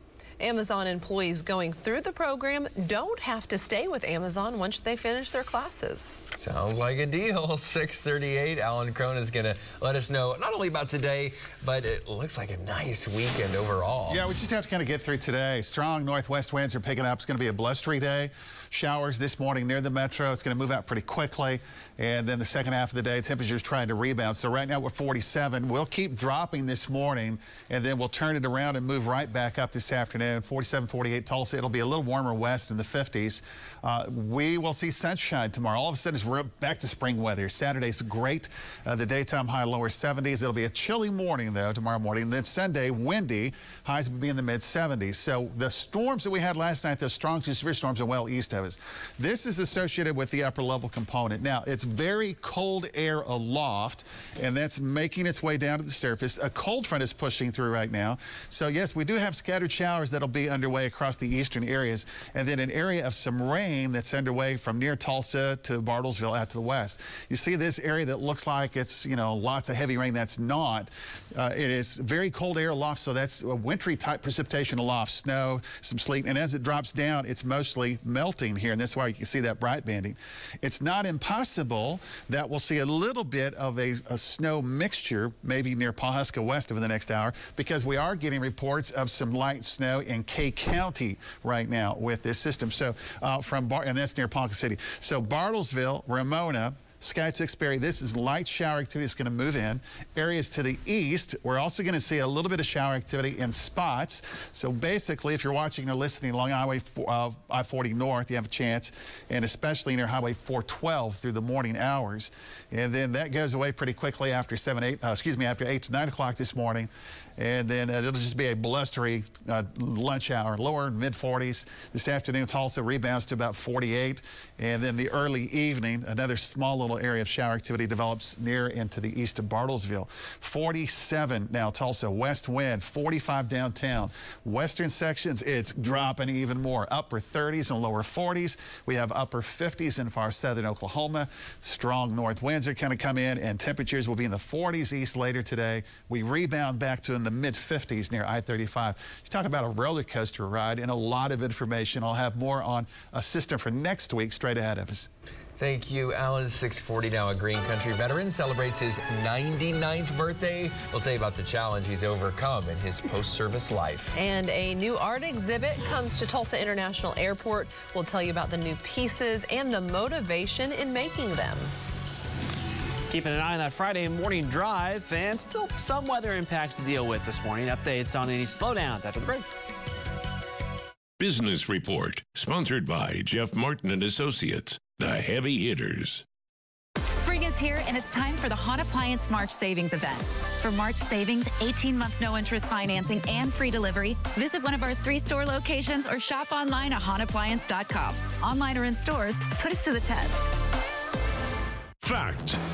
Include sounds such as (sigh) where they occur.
Amazon employees going through the program don't have to stay with Amazon once they finish their classes. Sounds like a deal. (laughs) 638. Alan Crone is going to let us know not only about today, but it looks like a nice weekend overall. Yeah, we just have to kind of get through today. Strong northwest winds are picking up. It's going to be a blustery day. Showers this morning near the metro. It's going to move out pretty quickly. And then the second half of the day, temperatures trying to rebound. So right now we're 47. We'll keep dropping this morning, and then we'll turn it around and move right back up this afternoon. afternoon, 47, 48 Tulsa. It'll be a little warmer west in the 50s. Uh, we will see sunshine tomorrow. All of a sudden, we're back to spring weather. Saturday's great. Uh, the daytime high lower 70s. It'll be a chilly morning, though, tomorrow morning. Then Sunday, windy. Highs will be in the mid 70s. So the storms that we had last night, those strong to severe storms, are well east of us. This is associated with the upper level component. Now, it's very cold air aloft, and that's making its way down to the surface. A cold front is pushing through right now. So, yes, we do have scattered showers that'll be underway across the eastern areas, and then an area of some rain that's underway from near Tulsa to Bartlesville out to the west. You see this area that looks like it's, you know, lots of heavy rain. That's not. Uh, it is very cold air aloft, so that's a wintry type precipitation aloft, snow, some sleet, and as it drops down, it's mostly melting here, and that's why you can see that bright banding. It's not impossible that we'll see a little bit of a, a snow mixture, maybe near Pawhuska West over the next hour, because we are getting reports of some light snow in Kay County right now with this system. So uh, from Bar- and that's near Ponca City. So Bartlesville, Ramona, Sky Tewksbury, this is light shower activity is going to move in. Areas to the east, we're also going to see a little bit of shower activity in spots. So basically, if you're watching or listening along Highway uh, I-40 North, you have a chance, and especially near Highway 412 through the morning hours. And then that goes away pretty quickly after 7, 8, uh, excuse me, after 8 to 9 o'clock this morning. And then uh, it'll just be a blustery uh, lunch hour, lower mid 40s. This afternoon, Tulsa rebounds to about 48. And then the early evening, another small little area of shower activity develops near and to the east of Bartlesville. 47 now, Tulsa, west wind, 45 downtown. Western sections, it's dropping even more. Upper 30s and lower 40s. We have upper 50s in far southern Oklahoma. Strong north winds are kind of come in, and temperatures will be in the 40s east later today. We rebound back to the mid 50s near I 35. You talk about a roller coaster ride and a lot of information. I'll have more on a system for next week straight ahead of us. Thank you, Alan. 640 now. A Green Country veteran celebrates his 99th birthday. We'll tell you about the challenge he's overcome in his post-service life. And a new art exhibit comes to Tulsa International Airport. We'll tell you about the new pieces and the motivation in making them. Keeping an eye on that Friday morning drive and still some weather impacts to deal with this morning. Updates on any slowdowns after the break. Business Report, sponsored by Jeff Martin and Associates, the heavy hitters. Spring is here and it's time for the Hahn Appliance March Savings event. For March savings, 18 month no interest financing, and free delivery, visit one of our three store locations or shop online at hahnappliance.com. Online or in stores, put us to the test. Fact.